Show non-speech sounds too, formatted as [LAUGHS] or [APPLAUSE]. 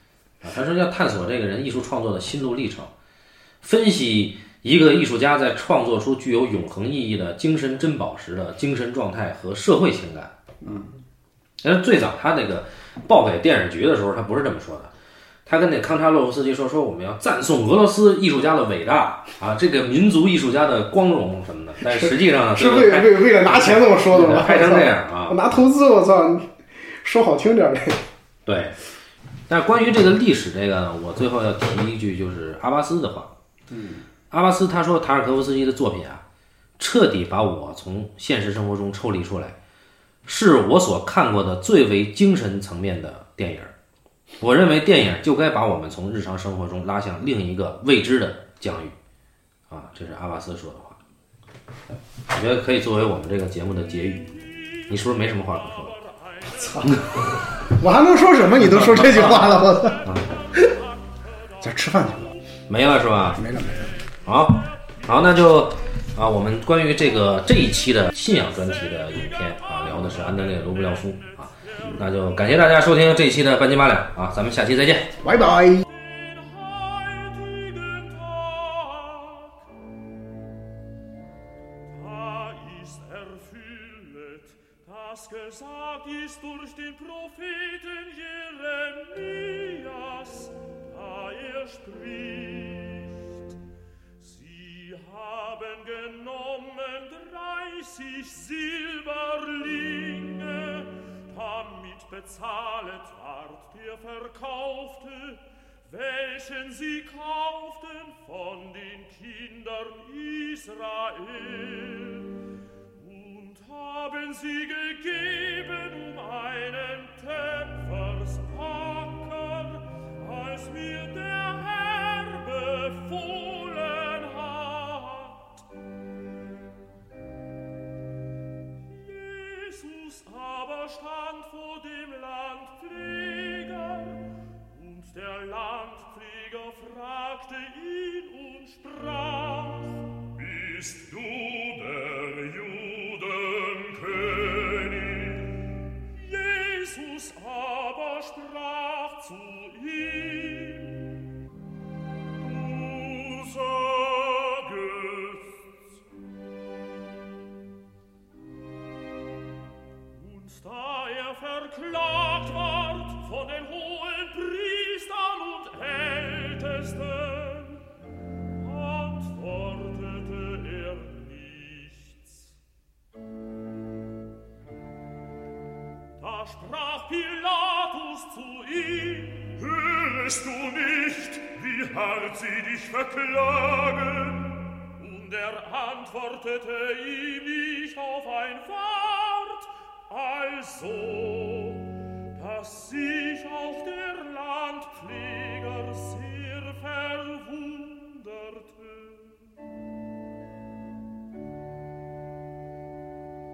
啊，他说要探索这个人艺术创作的心路历程，分析。一个艺术家在创作出具有永恒意义的精神珍宝时的精神状态和社会情感，但是最早他那个报给电视局的时候，他不是这么说的，他跟那康查洛夫斯基说：“说我们要赞颂俄罗斯艺术家的伟大啊，这个民族艺术家的光荣什么的。”但啊是实际上呢， [LAUGHS] 是这个为拍为为了拿钱这么说 [LAUGHS] 的吗？拍成这样啊我，拿投资，我操，你说好听点儿嘞，对。但是关于这个历史这个呢，我最后要提一句，就是阿巴斯的话。嗯，阿巴斯他说，塔尔科夫斯基的作品啊，彻底把我从现实生活中抽离出来，是我所看过的最为精神层面的电影儿。我认为电影就该把我们从日常生活中拉向另一个未知的疆域。啊，这是阿巴斯说的话，我觉得可以作为我们这个节目的结语。你是不是没什么话可说了？我还能说什么？你都说这句话了，我操！咱吃饭去吧，没了是吧？没了没了。好，好，那就啊，我们关于这个这一期的信仰专题的影片啊，聊的是安德烈·罗布廖夫啊，那就感谢大家收听这一期的半斤八两啊，咱们下期再见。拜拜。 heiligen Tag. Da ist erfüllet, das gesagt ist durch den Propheten Jeremias, da er spricht. Sie bezahlet ward ihr Verkaufte, welchen sie kauften von den Kindern Israel. Und haben sie gegeben um einen Töpferspacker, als mir der Herr befohlen hat. Jesus aber stand vor dem Landpfleger, und der Landpfleger fragte ihn und sprach, Bist du der Judenkönig? Jesus aber sprach zu ihm, Du sagest, Und da er verklagt ward von den hohen Priestern und Ältesten, antwortete er nichts. Da sprach Pilatus zu ihm, Hörest du nicht, wie hart sie dich verklagen? Und er antwortete ihm nicht auf ein Wort, also, dass sie